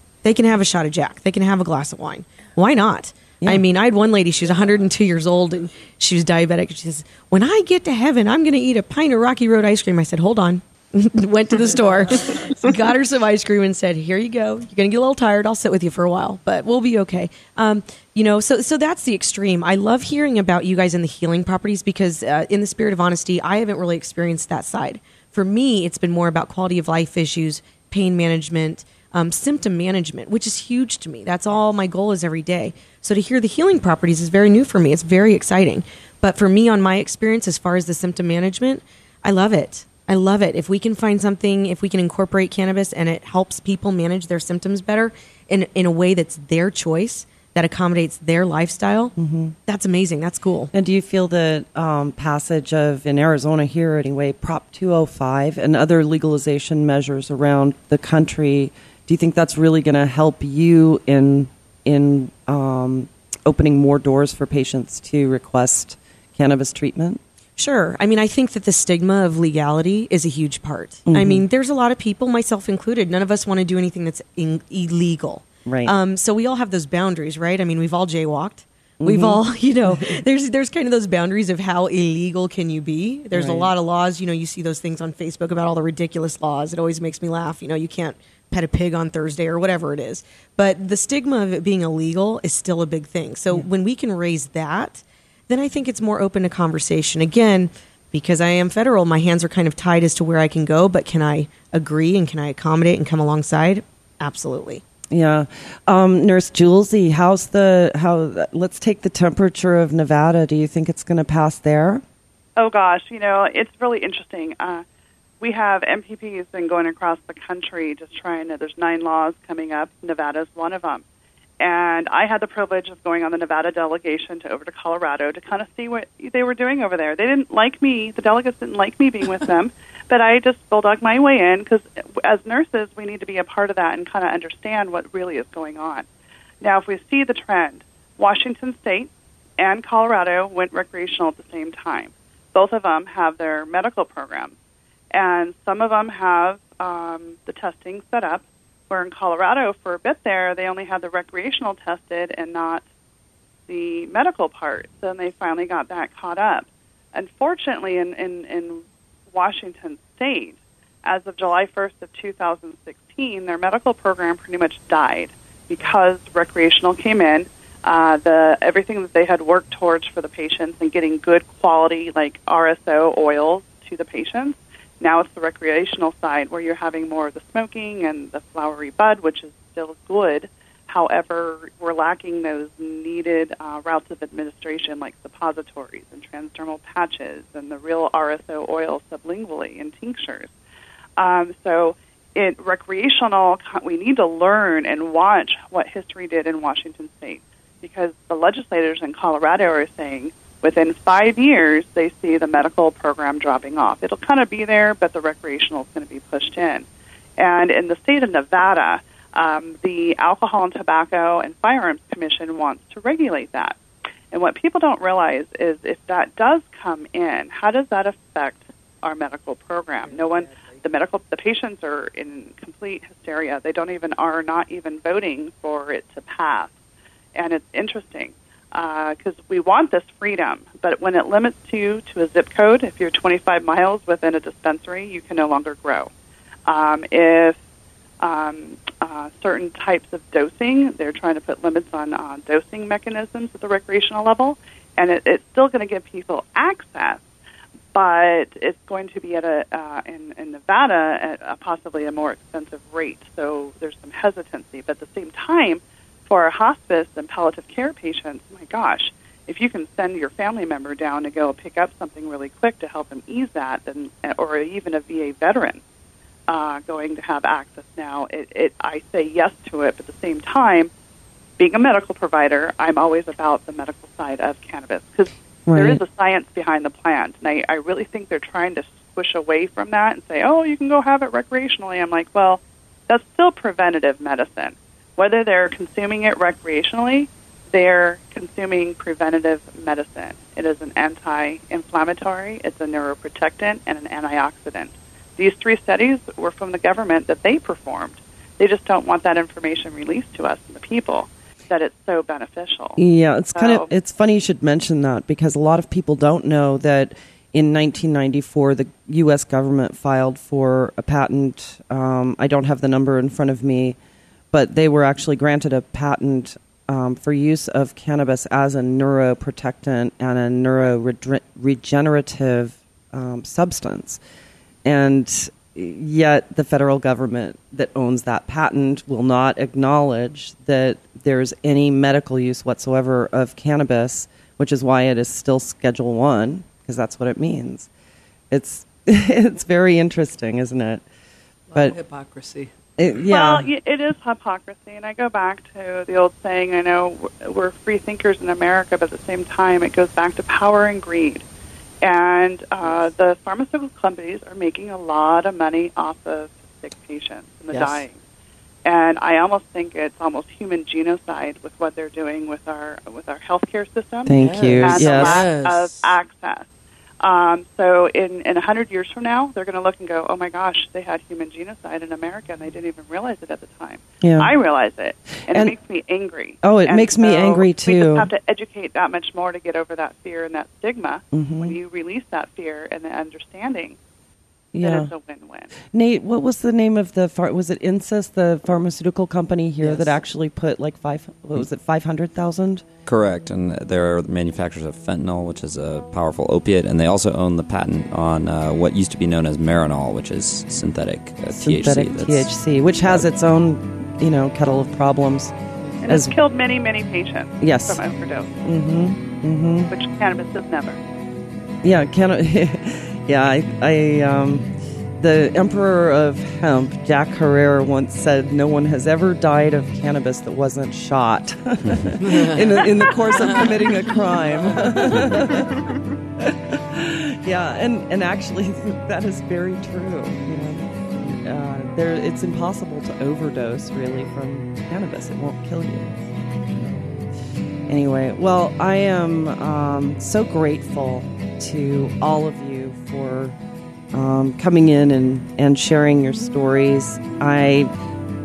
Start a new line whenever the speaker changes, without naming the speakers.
They can have a shot of Jack. They can have a glass of wine. Why not? Yeah. I mean, I had one lady, she was 102 years old and she was diabetic. She says, When I get to heaven, I'm going to eat a pint of Rocky Road ice cream. I said, Hold on. Went to the store, got her some ice cream, and said, "Here you go. You're going to get a little tired. I'll sit with you for a while, but we'll be okay." Um, you know, so so that's the extreme. I love hearing about you guys and the healing properties because, uh, in the spirit of honesty, I haven't really experienced that side. For me, it's been more about quality of life issues, pain management, um, symptom management, which is huge to me. That's all my goal is every day. So to hear the healing properties is very new for me. It's very exciting. But for me, on my experience, as far as the symptom management, I love it. I love it. If we can find something, if we can incorporate cannabis and it helps people manage their symptoms better in, in a way that's their choice, that accommodates their lifestyle, mm-hmm. that's amazing. That's cool.
And do you feel the um, passage of, in Arizona here anyway, Prop 205 and other legalization measures around the country do you think that's really going to help you in in um, opening more doors for patients to request cannabis treatment?
Sure. I mean, I think that the stigma of legality is a huge part. Mm-hmm. I mean, there's a lot of people, myself included, none of us want to do anything that's in- illegal.
Right.
Um, so we all have those boundaries, right? I mean, we've all jaywalked. We've mm-hmm. all, you know, there's there's kind of those boundaries of how illegal can you be. There's right. a lot of laws, you know, you see those things on Facebook about all the ridiculous laws. It always makes me laugh. You know, you can't pet a pig on Thursday or whatever it is. But the stigma of it being illegal is still a big thing. So yeah. when we can raise that, then I think it's more open to conversation. Again, because I am federal, my hands are kind of tied as to where I can go, but can I agree and can I accommodate and come alongside? Absolutely.
Yeah, um, Nurse Julesy, how's the how? Let's take the temperature of Nevada. Do you think it's going to pass there?
Oh gosh, you know it's really interesting. Uh, we have MPPs been going across the country just trying to. There's nine laws coming up. Nevada's one of them. And I had the privilege of going on the Nevada delegation to over to Colorado to kind of see what they were doing over there. They didn't like me. The delegates didn't like me being with them, but I just bulldogged my way in because as nurses, we need to be a part of that and kind of understand what really is going on. Now, if we see the trend, Washington State and Colorado went recreational at the same time. Both of them have their medical programs, and some of them have um, the testing set up where in Colorado, for a bit there, they only had the recreational tested and not the medical part. So then they finally got that caught up. Unfortunately, in, in, in Washington State, as of July 1st of 2016, their medical program pretty much died because recreational came in. Uh, the everything that they had worked towards for the patients and getting good quality like RSO oils to the patients now it's the recreational side where you're having more of the smoking and the flowery bud, which is still good. However, we're lacking those needed uh, routes of administration like suppositories and transdermal patches and the real RSO oil sublingually and tinctures. Um, so, in recreational, we need to learn and watch what history did in Washington State because the legislators in Colorado are saying within five years, they see the medical program dropping off. It'll kind of be there, but the recreational is going to be pushed in. And in the state of Nevada, um, the Alcohol and Tobacco and Firearms Commission wants to regulate that. And what people don't realize is if that does come in, how does that affect our medical program? No one, the medical, the patients are in complete hysteria. They don't even are not even voting for it to pass. And it's interesting because uh, we want this freedom. But when it limits you to a zip code, if you're 25 miles within a dispensary, you can no longer grow. Um, if um, uh, certain types of dosing, they're trying to put limits on uh, dosing mechanisms at the recreational level, and it, it's still going to give people access, but it's going to be at a uh, in, in Nevada at a possibly a more expensive rate. So there's some hesitancy, but at the same time for our hospice and palliative care patients, my gosh, if you can send your family member down to go pick up something really quick to help them ease that, then or even a VA veteran uh, going to have access now, it, it I say yes to it. But at the same time, being a medical provider, I'm always about the medical side of cannabis because right. there is a science behind the plant, and I, I really think they're trying to squish away from that and say, oh, you can go have it recreationally. I'm like, well, that's still preventative medicine whether they're consuming it recreationally, they're consuming preventative medicine. It is an anti inflammatory, it's a neuroprotectant, and an antioxidant. These three studies were from the government that they performed. They just don't want that information released to us, the people, that it's so beneficial.
Yeah, it's so, kind of it's funny you should mention that because a lot of people don't know that in 1994 the U.S. government filed for a patent. Um, I don't have the number in front of me but they were actually granted a patent um, for use of cannabis as a neuroprotectant and a neuroregenerative um, substance. And yet, the federal government that owns that patent will not acknowledge that there's any medical use whatsoever of cannabis, which is why it is still Schedule One, because that's what it means. It's it's very interesting, isn't it?
but hypocrisy.
It, yeah.
Well, it is hypocrisy, and I go back to the old saying. I know we're free thinkers in America, but at the same time, it goes back to power and greed. And uh, the pharmaceutical companies are making a lot of money off of sick patients and the yes. dying. And I almost think it's almost human genocide with what they're doing with our with our healthcare system.
Thank you.
And
yes.
the lack of access. Um, so in, in a 100 years from now, they're going to look and go, oh my gosh, they had human genocide in America and they didn't even realize it at the time.
Yeah.
I realize it, and, and it makes me angry.
Oh, it
and
makes
so
me angry too.
We just have to educate that much more to get over that fear and that stigma.
Mm-hmm.
When you release that fear and the understanding,
Yeah.
then it's a win-win.
Nate, what was the name of the phar- was it Insys, the pharmaceutical company here
Yes.
that actually put like five what was it five hundred thousand?
Correct, and they're manufacturers of fentanyl, which is a powerful opiate, and they also own the patent on uh, what used to be known as Marinol, which is synthetic uh,
Synthetic
THC. That's-
THC, which has its own you know kettle of problems.
And
As-
it's killed many, many patients
Yes.
from overdose,
Mm-hmm. Mm-hmm.
which cannabis has never.
Yeah, can yeah, I, I um, the emperor of hemp, Jack Herer, once said, "No one has ever died of cannabis that wasn't shot in, in the course of committing a crime." yeah, and and actually, that is very true. You know, uh, there it's impossible to overdose really from cannabis; it won't kill you. Anyway, well, I am um, so grateful to all of you for um, coming in and, and sharing your stories. I